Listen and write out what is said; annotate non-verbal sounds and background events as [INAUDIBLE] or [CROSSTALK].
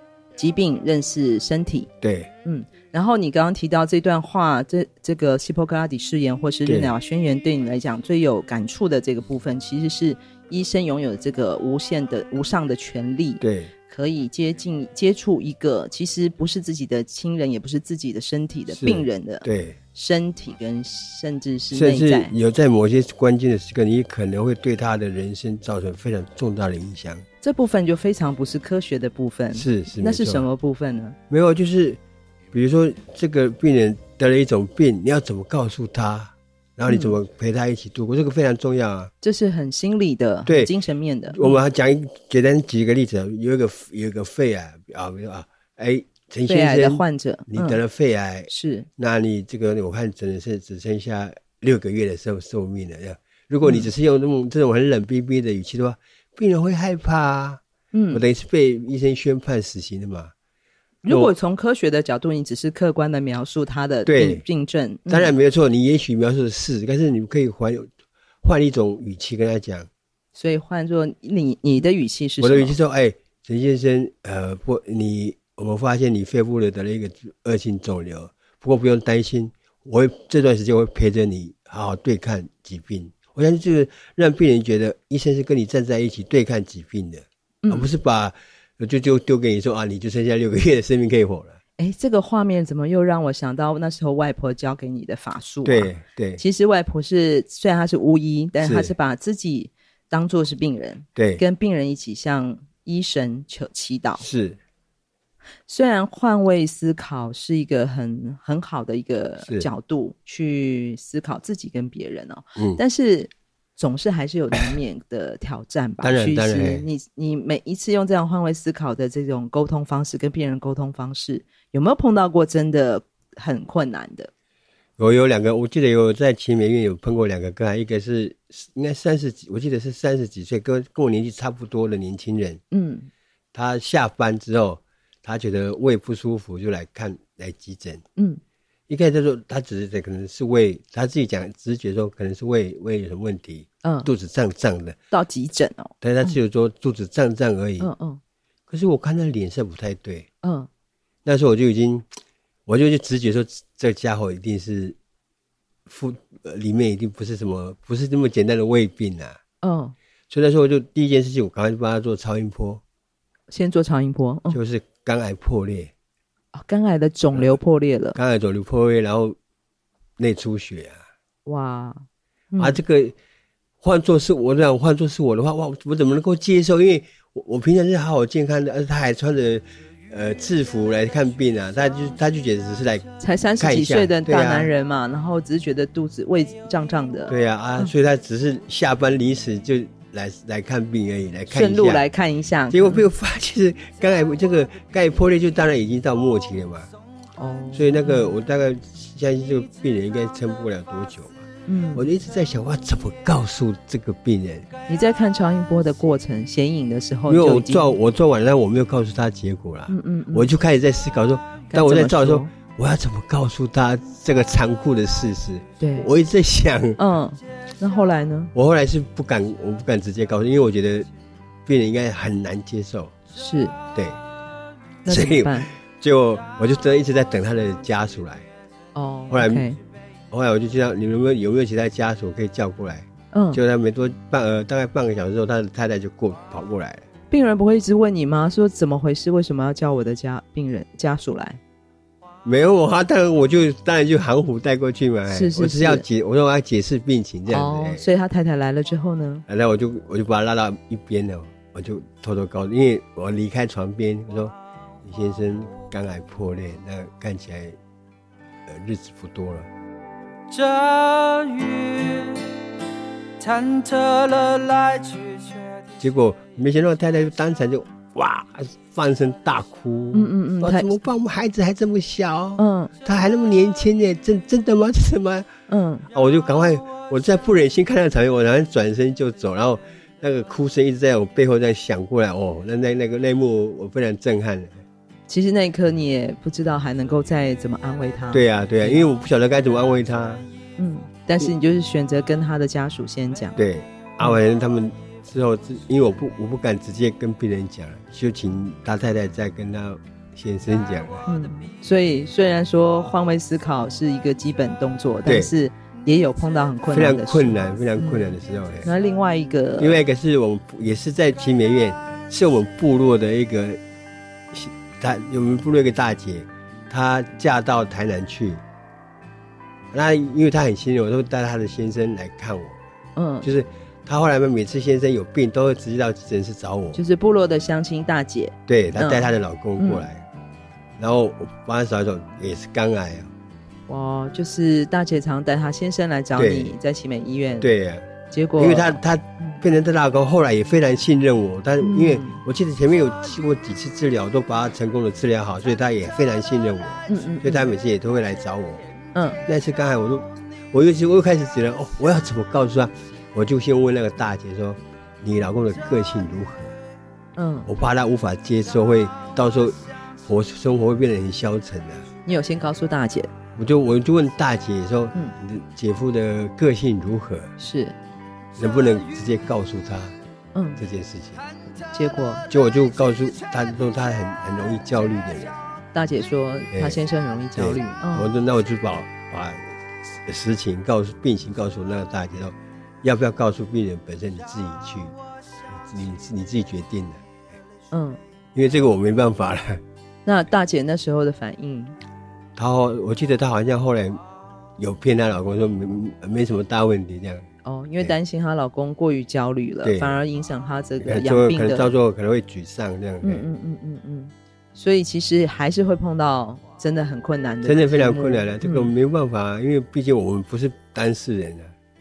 疾病、认识身体。对然后你刚刚提到这段话，这这个希波克拉底誓言或是日内瓦宣言，对你来讲最有感触的这个部分，其实是医生拥有这个无限的、无上的权利，对可以接近、接触一个其实不是自己的亲人，也不是自己的身体的是病人的对，身体，跟甚至是甚内至在。有在某些关键的时刻，你可能会对他的人生造成非常重大的影响。这部分就非常不是科学的部分，是是，那是没错什？么部分呢？没有，就是比如说这个病人得了一种病，你要怎么告诉他？然后你怎么陪他一起度过，这个非常重要啊。这是很心理的，对精神面的，我们还讲一简单举一个例子，有一个有一个肺癌啊，比如说啊，哎，陈肺先癌的生，患者，你嗯得了肺癌，是那你这个我看真的是只剩下六个月的寿寿命了。要如嗯果你只是用这种这种很冷冰冰的语气的话，病人会害怕啊。我嗯。等于是被医生宣判死刑的嘛。如果从科学的角度，你只是客观的描述他的对病病症，嗯当然没有错，你也许描述的是，但是你可以换换一种语气跟他讲。所以换作你你的语气是我什的么语气说：“哎，陈先生，呃，不，你我们发现你肺部的得了一个恶性肿瘤，不过不用担心，我会这段时间我会陪着你好好对抗疾病。我相信这个让病人觉得医生是跟你站在一起对抗疾病的，嗯而不是把就就丢给你说啊，你就剩下六个月的生命可以活了。哎，这个画面怎么又让我想到那时候外婆教给你的法术、啊？对，对其实外婆是虽然她是巫医，但是她是是把自己当做是病人，对，跟病人一起向医神求祈祷。是虽然换位思考是一个很很好的一个是角度去思考自己跟别人哦，嗯但是总是还是有难免的挑战吧。当然其实当然嘿你你每一次用这样换位思考的这种沟通方式跟病人沟通方式，有没有碰到过真的很困难的？我有两个，我记得有在奇美院有碰过两个个案，一个是应该三十几，我记得是三十几岁，跟跟我年纪差不多的年轻人。嗯，他下班之后，他觉得胃不舒服，就来看来急诊。嗯，一开始他说他只是可能是胃，他自己讲直觉说可能是胃胃有什么问题，嗯肚子胀胀的，到急诊哦，但是他只有说肚子胀胀而已。嗯嗯可是我看他脸色不太对，嗯，那时候我就已经，我就就直觉说这家伙一定是腹呃里面一定不是什么不是那么简单的胃病啊。嗯，所以那时候我就第一件事情，我赶快就帮他做超音波，先做超音波，嗯，就是肝癌破裂。啊肝癌的肿瘤破裂了，肝癌肿瘤破裂，然后内出血啊，哇，嗯啊，这个换做是我想换做是我的话，哇，我怎么能够接受？因为我我平常是好好健康的，而且他还穿着呃制服来看病啊，他就他就觉得只是来才三十看几一下岁的对啊大男人嘛，然后只是觉得肚子胃胀胀的，对啊啊，所以他只是下班临时就来来看病而已，来看一顺路来下。看一下，结果被我发现，肝癌这个肝癌破裂就当然已经到末期了嘛，哦，所以那个我大概相信这个病人应该撑不了多久嘛。嗯，我就一直在想，我要怎么告诉这个病人？你在看超音波的过程显影的时候因为哦就我已经，做我做完了，我没有告诉他结果啦，嗯嗯，嗯我就开始在思考说，该当我怎在么照的时候说，我要怎么告诉他这个残酷的事实？对，我一直在想，嗯，那后来呢？我后来是不敢，我不敢直接告诉，因为我觉得病人应该很难接受，是对，那怎所以么办？就我就真的一直在等他的家属来。哦，后来 OK，后来我就知道你们有没有有没有其他家属可以叫过来？嗯，结果他没多半呃大概半个小时之后，他的太太就过跑过来了。病人不会一直问你吗？说怎么回事？为什么要叫我的家病人家属来？没有啊，当然我就当然就含糊带过去嘛。哎是是我只是要是解，我说我要解释病情这样子。哎哦所以他太太来了之后呢？然后我就我就把他拉到一边了，我就偷偷告诉，因为我离开床边，我说李先生肝癌破裂，那看起来呃日子不多了。这雨忐忑了来去，却结果没想到太太就当场就哇放声大哭，嗯嗯嗯哇太怎么办？我们孩子还这么小，嗯他还那么年轻呢，真真的吗？ [LAUGHS] 真的吗？嗯，啊，我就赶快，我在不忍心看到场面，我赶快转身就走，然后那个哭声一直在我背后这样响过来，哦，那那那个那一幕我非常震撼。其实那一刻你也不知道还能够再怎么安慰他。，对呀、对呀、啊因为我不晓得该怎么安慰他。嗯，但是你就是选择跟他的家属先讲。对，阿文他们之后自，因为我不我不敢直接跟病人讲，就请他太太再跟他先生讲。嗯，所以虽然说换位思考是一个基本动作，但是也有碰到很困非难常的事困。难，非常困难的时候。哎那另外一个，另外一个是我们也是在奇美院，是我们部落的一个大，我们部落一个大姐，她嫁到台南去。那因为她很辛苦，我都带她的先生来看我。嗯，就是她后来每次先生有病，都会直接到急诊室找我。就是部落的相亲大姐，对她嗯带她的老公过来，然后我帮她找一找，也是肝癌啊。哦，就是大姐常带她先生来找对你，在奇美医院，，对啊呀、结果因为他他变成他老公，后来也非常信任我。他因为我记得前面有经过几次治疗，都把他成功的治疗好，所以他也非常信任我，嗯嗯所以他每次也都会来找我。嗯那次刚才我都，我又是我又开始觉得哦，我要怎么告诉他？我就先问那个大姐说，你老公的个性如何？嗯，我怕他无法接受，会到时候活生活会变得很消沉的、你有先告诉大姐我就我就问大姐说，嗯你的姐夫的个性如何？是，能不能直接告诉他嗯，这件事情？结果就我就告诉他说他很很容易焦虑的人，大姐说哎她先生容易焦虑，对我嗯说那我就把把实情告诉病情告诉那个大姐说，要不要告诉病人本身你自己去，你你你自己决定的，嗯，因为这个我没办法了。 [LAUGHS] 那大姐那时候的反应，她后我记得她好像后来有骗她老公说没没什么大问题这样，哦，因为对担心她老公过于焦虑了对，反而影响她这个呃养就病可能到的，最后可能会沮丧这样。嗯嗯嗯嗯嗯，所以其实还是会碰到真的很困难的题真目，的非常困难了，这个嗯没办法，因为毕竟我们不是当事人啊。